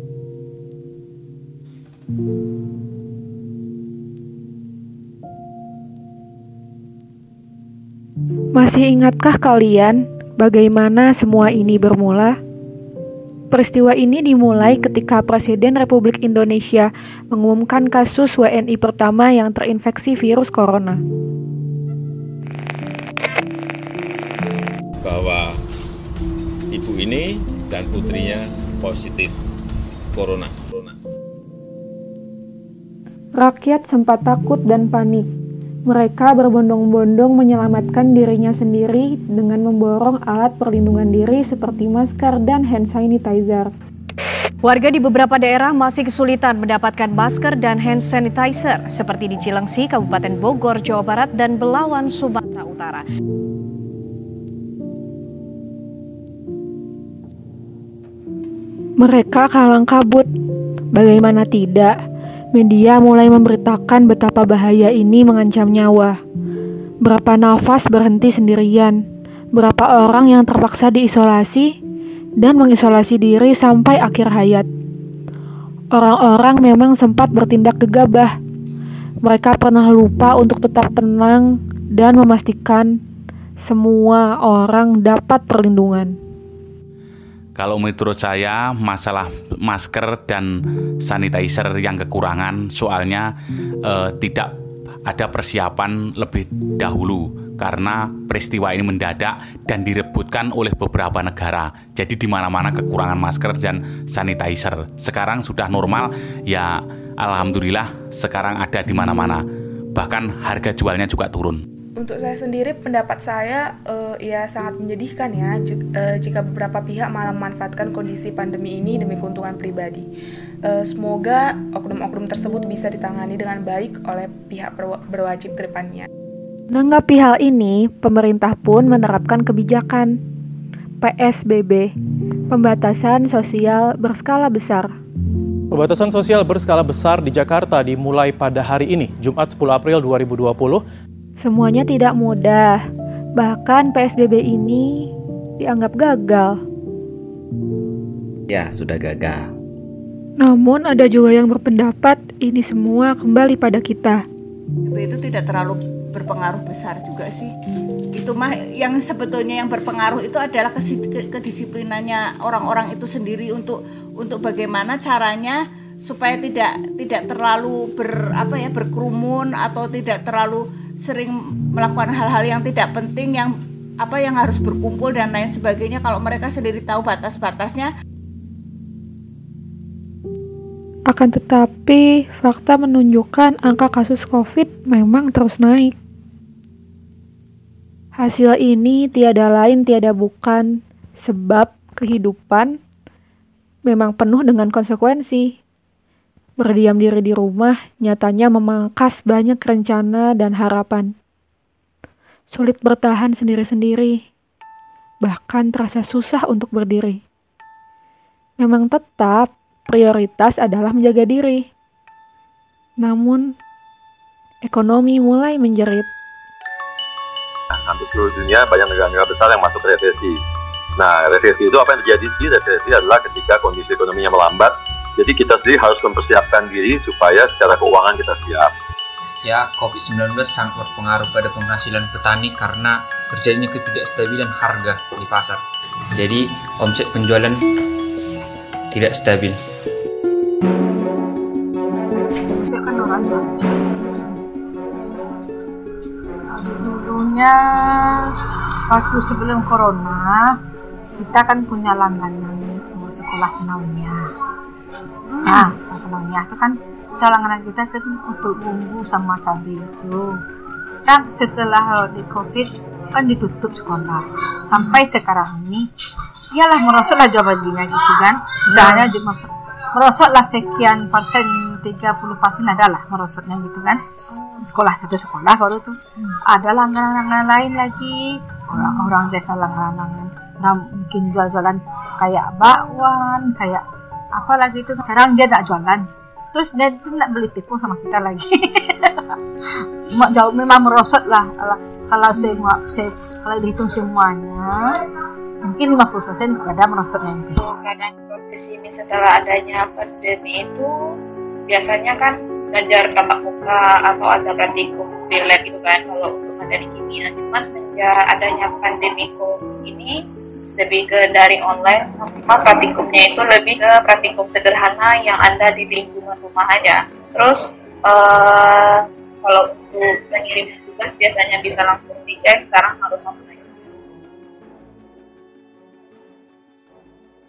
ingatkah kalian bagaimana semua ini bermula? Peristiwa ini dimulai ketika Presiden Republik Indonesia mengumumkan kasus WNI pertama yang terinfeksi virus corona. Ini dan putrinya positif corona. Rakyat sempat takut dan panik mereka berbondong-bondong menyelamatkan dirinya sendiri dengan memborong alat perlindungan diri seperti masker dan hand sanitizer. Warga di beberapa daerah masih kesulitan mendapatkan masker dan hand sanitizer seperti di Cilengsi, Kabupaten Bogor, Jawa Barat, dan Belawan, Sumatera Utara. Mereka kalang kabut. Bagaimana tidak? Media mulai memberitakan betapa bahaya ini mengancam nyawa. Berapa nafas berhenti sendirian, berapa orang yang terpaksa diisolasi dan mengisolasi diri sampai akhir hayat. Orang-orang memang sempat bertindak gegabah. Mereka pernah lupa untuk tetap tenang dan memastikan semua orang dapat perlindungan. Kalau menurut saya masalah masker dan sanitizer yang kekurangan soalnya eh, tidak ada persiapan lebih dahulu karena peristiwa ini mendadak dan direbutkan oleh beberapa negara. Jadi di mana-mana kekurangan masker dan sanitizer. Sekarang sudah normal ya alhamdulillah sekarang ada di mana-mana. Bahkan harga jualnya juga turun. Untuk saya sendiri, pendapat saya uh, ya sangat menyedihkan ya uh, jika beberapa pihak malah memanfaatkan kondisi pandemi ini demi keuntungan pribadi. Uh, semoga oknum-oknum tersebut bisa ditangani dengan baik oleh pihak berwajib ke depannya. Menanggapi hal ini, pemerintah pun menerapkan kebijakan PSBB, pembatasan sosial berskala besar. Pembatasan sosial berskala besar di Jakarta dimulai pada hari ini, Jumat 10 April 2020 Semuanya tidak mudah, bahkan PSBB ini dianggap gagal. Ya, sudah gagal. Namun ada juga yang berpendapat ini semua kembali pada kita. Itu tidak terlalu berpengaruh besar juga sih. Itu mah yang sebetulnya yang berpengaruh itu adalah kedisiplinannya orang-orang itu sendiri untuk untuk bagaimana caranya supaya tidak tidak terlalu ber apa ya berkerumun atau tidak terlalu sering melakukan hal-hal yang tidak penting yang apa yang harus berkumpul dan lain sebagainya kalau mereka sendiri tahu batas-batasnya akan tetapi fakta menunjukkan angka kasus COVID memang terus naik. Hasil ini tiada lain tiada bukan sebab kehidupan memang penuh dengan konsekuensi. Berdiam diri di rumah nyatanya memangkas banyak rencana dan harapan. Sulit bertahan sendiri-sendiri, bahkan terasa susah untuk berdiri. Memang tetap prioritas adalah menjaga diri. Namun, ekonomi mulai menjerit. Hampir seluruh dunia banyak negara-negara besar yang masuk resesi. Nah, resesi itu apa yang terjadi? Resesi adalah ketika kondisi ekonominya melambat jadi kita sendiri harus mempersiapkan diri supaya secara keuangan kita siap. Ya, COVID-19 sangat berpengaruh pada penghasilan petani karena terjadinya ketidakstabilan harga di pasar. Jadi, omset penjualan tidak stabil. Dulunya waktu sebelum corona kita kan punya langganan sekolah senaunya nah sekolahnya itu kan kita langganan kita kan untuk bumbu sama cabai itu kan setelah di covid kan ditutup sekolah. Sampai sekarang ini iyalah merosotlah jawaban dia gitu kan. Misalnya ya. merosotlah sekian persen 30 persen adalah merosotnya gitu kan. Sekolah satu sekolah baru tuh. Hmm. ada langganan-langganan lain lagi. Orang-orang desa langganan orang mungkin jual-jualan kayak bakwan kayak apa lagi itu sekarang dia tidak jualan. Terus dia itu tidak beli tipu sama kita lagi. Jauh memang merosot lah kalau semua kalau dihitung semuanya mungkin 50% pada merosotnya gitu. Keadaan profesi ini setelah adanya pandemi itu biasanya kan belajar tatap muka atau ada praktikum di lab gitu kan kalau untuk materi kimia. Cuman sejak adanya pandemi ini lebih ke dari online sama praktikumnya itu lebih ke praktikum sederhana yang ada di lingkungan rumah aja terus uh, kalau untuk mengirim tugas biasanya bisa langsung dicek sekarang harus langsung